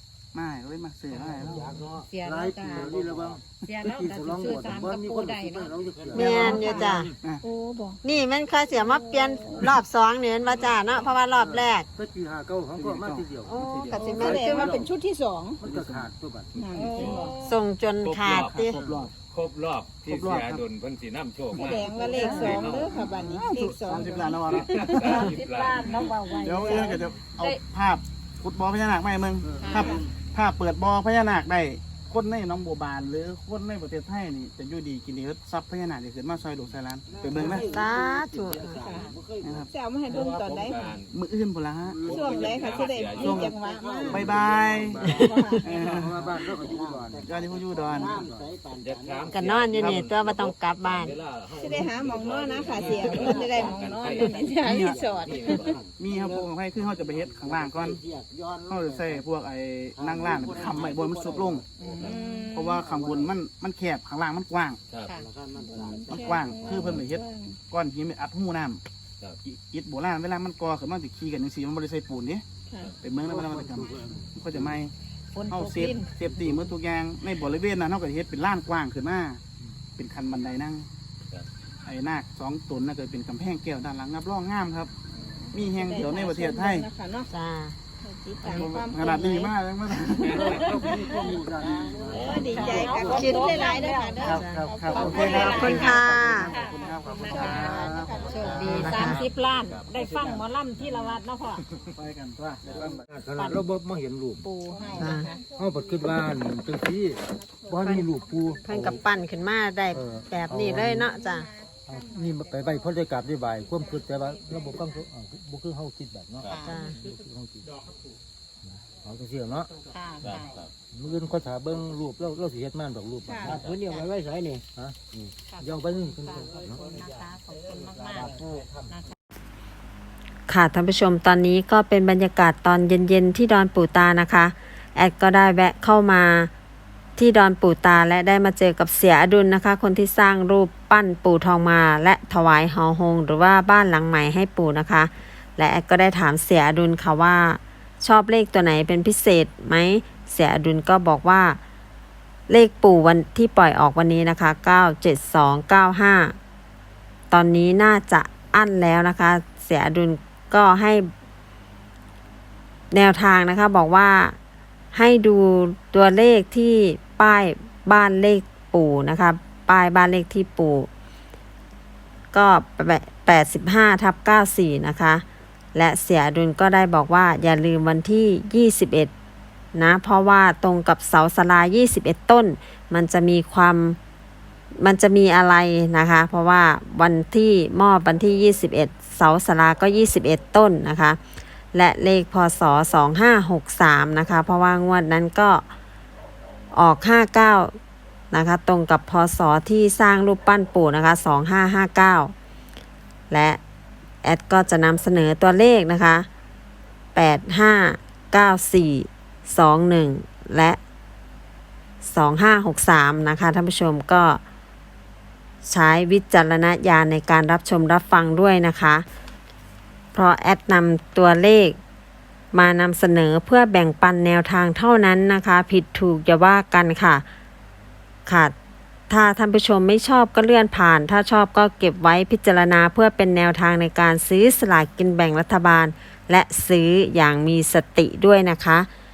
มาให้เลยมาซื้อมาให้เราอยากเนาะเสียหแล้ลายวปีจ้าแล้วนี่แล้วบ้างเสียแล้วแต่ซื้อตามกับปูได้เนาะแม่นอยู่จ้าโอ้บอกนี่แมันเคยเสียมาเปลี่ยนรอบสองนี่แมันบ่จ้าเนาะเพราะว่ารอบแรก ก็ปีห้าเก้าเขาก็มาทีเดียว โอ้ก็สิแสแม่นดงว่าเป็นชุดที่สองมันก็ขาดตัวบัตรนั่นส่งจนขาดติครบรอบ ครบรอบที่เสียดุลเพิ่นสินำโชคแสมาดงว่าเลขสองเด้อค่ะบัดนี้เลขสอง30ล้านแล้ววะเนาะ30ล้านน้องเบาไว้เดี๋ยวเอื้อก็จะเอาภาพขุดบ่อพญานาคมาให้มึงภาพ ถ้าเปิดบ่อพญานาคได้ คคนในหน้องบัวบาน หรือคนในประเทศไทยนี่จะอยู่ดีกินดีก็ทรัพย์พญานาคจะขึ้นมาซอยลูกซอยหลานไปเบิ่งนะสาธุนะครับจะเอามาให้เบิ่งตอนไหนการมื้ออื่นพุ่นละฮะช่วงไหนค่ะสิได้มีจังหวะมาบายบายเออมาบ้านเราก็อยู่ก่อนยอดที่ผู้อยู่ดอน เด็ดถามกันนอนอยู่นี่ตัวมาต้องกลับบ้าน เวลาเฮาสิได้หาหมองนอนนะค่ะเสียเพิ่นจะได้หมองนอนอยู่นี่ที่รีสอร์ทมีครับพวกของไผคือเฮาจะไปเฮ็ดข้างล่างก่อนเฮาจะใส่พวกไอ้นั่งล่างนี่ค้ำไว้บนมันสุดลงเพราะว่าข้างบนมันมันแคบข้างล่างมันกว้าง ครับมันกว้างคือเพิ่นไปเฮ็ด ก้อนหินไปอัดหูน้ครับำอิฐโบราณเวลามันก่อขึ้นมาติขี่กันจังซี่มันบ่ได้ใส่ปูนนี่ค่ะเป็นเมืองแล้วมันมันจะมันก็จะไหม่ฝนเฮาตกเซฟดินเซฟตีหมือทุกอย่างในบริเวณนั้นเฮาก็เฮ็ดเป็นลานกว้างขึ้นมาเป็นคันบันไดนั่งครับ ไอ้นาคสองตนน่ะก็เป็นกำแพงแก้วด้านหลังรับรองงามครับ มีแห่งเดียวในประเทศไทย นะคะเนาะจ้า ติดตามความขนาดนี้มากเลยมาดีใจกับคิดหลายๆด้วยค่ะเด้ครัอบครับครับขอบโอเคคุณครัขบอบคุณค่ะขอบคุณครับขอบคุณครับโชคดีสามสิบล้าน ได้ฟังหมอลำที่ละวัดเนาะพ่อไปกันว่าเดี๋ยวกันไปขนาดเราบ่มาเห็นรูปปูให้จ้านะคะเฮาบ่คิดว่านี่จังซี่บ่มีรูปปูเพิ่นกับปั้นขึ้นมาได้แบบนี้เลยเนาะจ้าเอา นี่ไปใบเพราะได้กราบได้บายความคิดแต่ว่าเราบ่ฟังเอาบ่คือเฮาคิดแบบเนาะจ้าเฮาคิดเอาจังซี่เนาะค่ะครับค่ะครับมื้ออื่นเขาถาเบิ่งรูปเราเราสิเฮ็ดมาดอกรูปค่ะเพิ่นเนี่ยไว้ไว้ใส่นี่ฮะนี่เดี๋ยวเอาไปนี่เพิ่นขอบเนาะคุณนะคะขอบคุณมากๆนะคะค่ะท่านผู้ชมตอนนี้ก็เป็นบรรยากาศตอนเย็นๆที่ดอนปู่ตานะคะ แอดก็ได้แวะเข้ามา ที่ดอนปู่ตาและได้มาเจอกับเสียอดุลนะคะ คนที่สร้างรูปปั้นปู่ทองมา และถวายหอหง หรือว่าบ้านหลังใหม่ให้ปู่นะคะ และก็ได้ถามเสียอดุลค่ะว่า ชอบเลขตัวไหนเป็นพิเศษไหมเสียอดุลก็บอกว่า เลขปู่วันที่ปล่อยออกวันนี้นะคะ 97295 ตอนนี้น่าจะอั้นแล้วนะคะ เสียอดุลก็ให้ แนวทางนะคะบอกว่าให้ดูตัวเลขที่ ป้ายบ้านเลขปู่นะคะ ป้ายบ้านเลขที่ปู่ ก็85ทับ94นะคะ และเสียดุลก็ได้บอกว่าอย่าลืมวันที่21นะเพราะว่าตรงกับเสาสลา21 ต้น มันจะมีความมันจะมีอะไรนะคะ เพราะว่าวันที่มอบวันที่ 21 เสาสลาก็ 21 ต้นนะคะ และเลขพศ 2563 นะคะ เพราะว่างวดนั้นก็ ออก 59 นะคะ ตรงกับพศที่สร้างรูปปั้นปู่นะคะ 2559 และแอดก็จะนำเสนอตัวเลขนะคะ 8594 21 และ 2563 นะคะท่านผู้ชมก็ใช้วิจารณญาณในการรับชมรับฟังด้วยนะคะ เพราะแอดนำตัวเลข มานำเสนอเพื่อแบ่งปันแนวทางเท่านั้นนะคะ ผิดถูกอย่าว่ากันค่ะค่ะถ้าท่านผู้ชมไม่ชอบก็เลื่อนผ่าน ถ้าชอบก็เก็บไว้พิจารณาเพื่อเป็นแนวทางในการซื้อสลากกินแบ่งรัฐบาล และซื้ออย่างมีสติด้วยนะคะ